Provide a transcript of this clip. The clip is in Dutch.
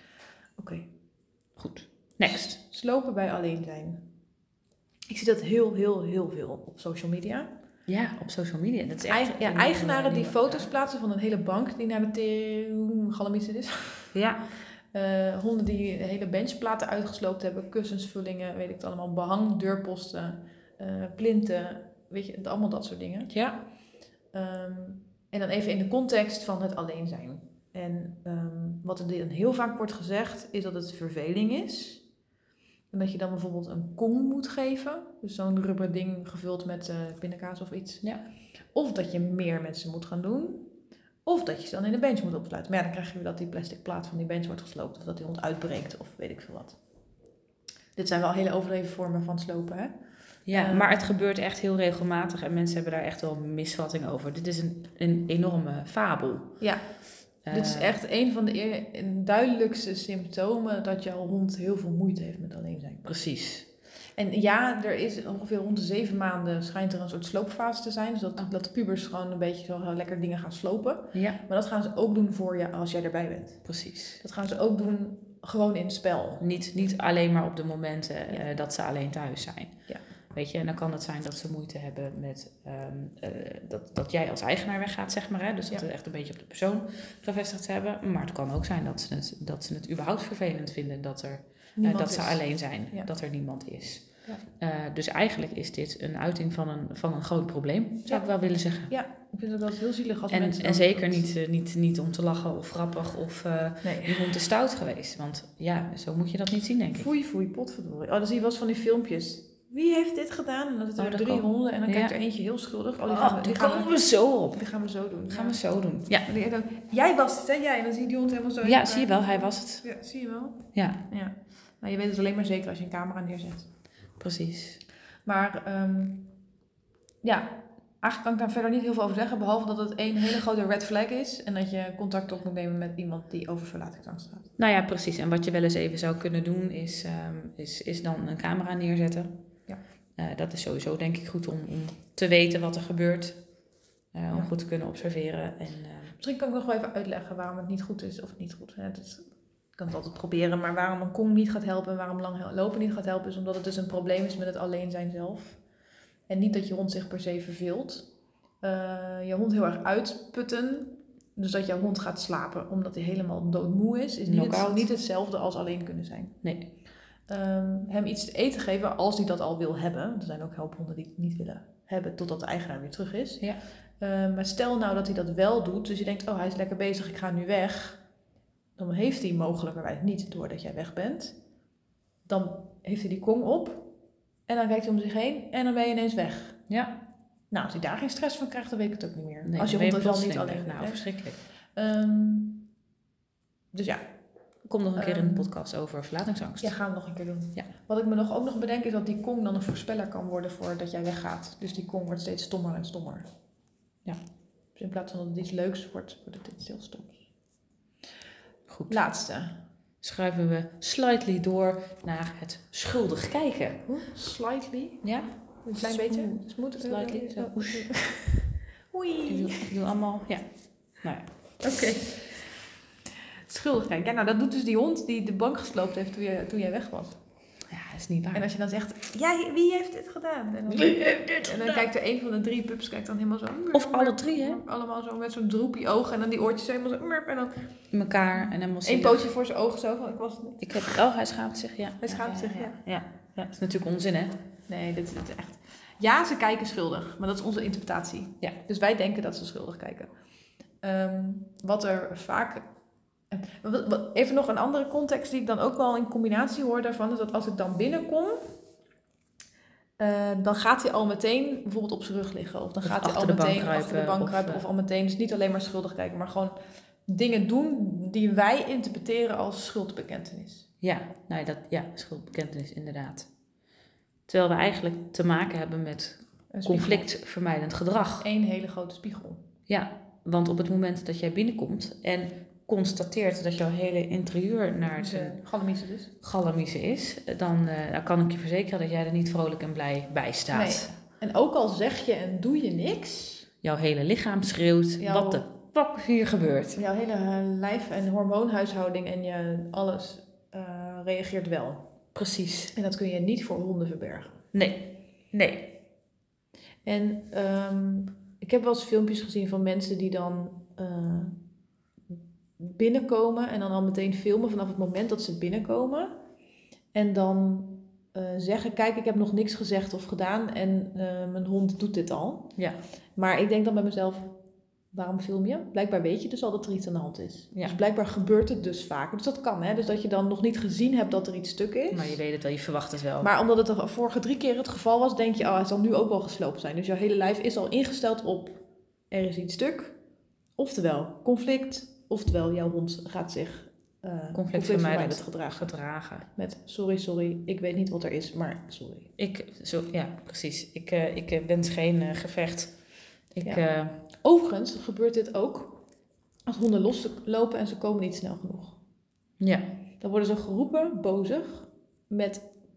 Oké. Goed. Next. Slopen bij alleen zijn. Ik zie dat heel, heel, heel veel op, op social media. Ja, op social media. Dat is echt Eigen, ja, eh, een eigenaren nieuwe- die nieuwe- foto's plaatsen van een hele bank die naar de tering galamiezen is. Ja, Eh, honden die de hele benchplaten uitgesloopt hebben, kussensvullingen, weet ik het allemaal, behang, deurposten, eh, plinten, weet je, allemaal dat soort dingen. ja. Ehm, en dan even in de context van het alleen zijn. En ehm, wat er dan heel vaak wordt gezegd, is dat het verveling is. En dat je dan bijvoorbeeld een kong moet geven. Dus zo'n rubber ding gevuld met eh, pindakaas of iets. Ja. Of dat je meer mensen moet gaan doen. Of dat je ze dan in de bench moet opsluiten. Maar ja, dan krijg je weer dat die plastic plaat van die bench wordt gesloopt. Of dat die hond uitbreekt of weet ik veel wat. Dit zijn wel hele overdreven vormen van slopen, hè? ja Eh. maar het gebeurt echt heel regelmatig en mensen hebben daar echt wel een misvatting over. Dit is een, een enorme fabel. Ja. Eh, Dit is echt een van de eer- en duidelijkste symptomen dat jouw hond heel veel moeite heeft met alleen zijn. Precies. En ja, er is ongeveer rond de zeven maanden schijnt er een soort sloopfase te zijn. Dus dat, Ah. dat de pubers gewoon een beetje zo gaan lekker dingen gaan slopen. Ja, Maar dat gaan ze ook doen voor je als jij erbij bent. precies. Dat gaan ze ook doen gewoon in het spel. Niet, niet alleen maar op de momenten Ja. eh, dat ze alleen thuis zijn. Ja. Weet je, en dan kan het zijn dat ze moeite hebben met ehm, eh, dat, dat jij als eigenaar weggaat, zeg maar. Hè? Dus dat Ja. we echt een beetje op de persoon gevestigd hebben. Maar het kan ook zijn dat ze het, dat ze het überhaupt vervelend vinden dat er Eh, Niemand dat ze is- alleen zijn, Ja. dat er niemand is. Ja. Eh, dus eigenlijk is dit een uiting van een, van een groot probleem, zou Ja. ik wel willen zeggen. Ik vind het wel eens heel zielig als En, mensen... en dan- zeker niet, eh, niet, niet om te lachen of grappig of eh Nee. je hond is stout geweest. Want ja, zo moet je dat niet zien, denk ik. Foei, foei, potverdorie. Oh, dan zie je wel eens van die filmpjes. Wie heeft dit gedaan? En dan zitten Oh, er dat drie kan. honden en dan Ja. kijkt er eentje heel schuldig. Oh, die gaan, Oh, we, die, daar gaan komen we, we zo op. die gaan we zo doen. Dat ja. gaan we zo doen. Ja, En die denkt ook, jij was het, hè? Jij. En dan zie je die hond helemaal zo. in ja elkaar. zie je wel, hij was het. Ja, zie je wel. Ja, Ja. Nou, je weet het alleen maar zeker als je een camera neerzet. precies. Maar ehm, ja, eigenlijk kan ik daar verder niet heel veel over zeggen. Behalve dat het één hele grote red flag is. En dat je contact op moet nemen met iemand die over verlatingsangst gaat. Nou ja, precies. En wat je wel eens even zou kunnen doen, is, ehm, is, is dan een camera neerzetten. Ja. Eh, dat is sowieso denk ik goed om, om te weten wat er gebeurt. Eh, om Ja. goed te kunnen observeren. En, eh, Misschien kan ik nog wel even uitleggen waarom het niet goed is of het niet goed is. Het is- ik kan het altijd proberen, maar waarom een kong niet gaat helpen en waarom lang he- lopen niet gaat helpen, is omdat het dus een probleem is met het alleen zijn zelf. En niet dat je hond zich per se verveelt. Eh, je hond heel erg uitputten. Dus dat jouw hond gaat slapen omdat hij helemaal doodmoe is, is niet, het, Knock-out. niet hetzelfde als alleen kunnen zijn. nee, Ehm, hem iets te eten geven als hij dat al wil hebben. Er zijn ook helphonden die het niet willen hebben totdat de eigenaar weer terug is. Ja. Ehm, maar stel nou dat hij dat wel doet, dus je denkt, oh hij is lekker bezig, ik ga nu weg. Dan heeft hij mogelijkerwijs niet door dat jij weg bent. Dan heeft hij die kong op en dan kijkt hij om zich heen en dan ben je ineens weg. ja. Nou, als hij daar geen stress van krijgt, dan weet ik het ook niet meer. Nee, als je dan hond ben dus al niet plotseling weg. alleen Nou, bent, hè. verschrikkelijk. Ehm, dus ja, Er komt nog een keer Ehm, een podcast over verlatingsangst. Ja, gaan we nog een keer doen. Ja. Wat ik me nog ook nog bedenk is dat die Kong dan een voorspeller kan worden voor dat jij weggaat. Dus die Kong wordt steeds stommer en stommer. Ja. Dus in plaats van dat het iets leuks wordt, wordt het iets heel stoms. Goed. Laatste. Schuiven we slightly door naar het schuldig kijken. Hoe? Slightly. Ja? Een klein beetje. Smooth. Slightly. Zo. Oesh. Ik Oei. doe, ik doe allemaal, ja. Nou ja. Oké. Schuldig kijken. Ja, nou dat doet dus die hond die de bank gesloopt heeft toen, je, toen jij weg was. ja, dat is niet waar. En als je dan zegt, jij, wie heeft dit gedaan? En dan, en dan kijkt er een van de drie pups kijkt dan helemaal zo... "Hmm, Of alle drie, hè? Allemaal zo met zo'n droepie ogen en dan die oortjes helemaal zo... En dan Mekaar en helemaal Eén zielig. pootje voor zijn ogen zo van, ik was het niet. Ik heb, oh, hij schaamt zich, ja. Hij schaamt zich, ja. Ja, ja. Ja, dat is natuurlijk onzin, hè? Nee, dit, dit is echt... Ja, ze kijken schuldig, maar dat is onze interpretatie. Ja. Dus wij denken dat ze schuldig kijken. Ehm, wat er vaak... eh, wat- wat- Even nog een andere context die ik dan ook wel in combinatie hoor daarvan... is dat als ik dan binnenkom... eh, eh, dan gaat hij al meteen bijvoorbeeld op zijn rug liggen. Of dan Of gaat hij al achter de bank meteen achter de kruipen, bank of, kruipen. eh, Of al meteen, dus niet alleen maar schuldig kijken, maar gewoon dingen doen die wij interpreteren als schuldbekentenis. Ja, nou ja, dat, ja, schuldbekentenis dus, inderdaad. Terwijl we eigenlijk te maken hebben met Een spiegel. conflictvermijdend gedrag. Eén hele grote spiegel. Ja, want op het moment dat jij binnenkomt en constateert dat jouw hele interieur naar zijn De galamiezen dus. galamiezen is, dan eh, dan kan ik je verzekeren dat jij er niet vrolijk en blij bij staat. Nee. En ook al zeg je en doe je niks, Jouw hele lichaam schreeuwt Jouw- wat de fuck is hier gebeurt. jouw hele eh, lijf en hormoonhuishouding en je alles eh, reageert wel. Precies. En dat kun je niet voor honden verbergen. Nee, nee. En ehm, ik heb wel eens filmpjes gezien van mensen die dan eh, binnenkomen en dan al meteen filmen vanaf het moment dat ze binnenkomen. En dan eh, zeggen, kijk, ik heb nog niks gezegd of gedaan en eh, mijn hond doet dit al. Ja. Maar ik denk dan bij mezelf, waarom film je? Blijkbaar weet je dus al dat er iets aan de hand is. Ja. Dus blijkbaar gebeurt het dus vaak. Dus dat kan, hè? Dus dat je dan nog niet gezien hebt dat er iets stuk is. Maar je weet het wel, je verwacht het wel. Maar omdat het de vorige drie keer het geval was, denk je, oh, hij zal nu ook wel gesloopt zijn. Dus jouw hele lijf is al ingesteld op, er is iets stuk. Oftewel conflict, oftewel jouw hond gaat zich eh conflictvermijdend gedragen. gedragen. Met sorry, sorry, ik weet niet wat er is, maar sorry. Ik, zo, ja, precies. Ik, eh ik eh, wens geen eh, gevecht. Ik, Ja. eh, Overigens gebeurt dit ook als honden loslopen en ze komen niet snel genoeg. ja. Dan worden ze geroepen, bozig, met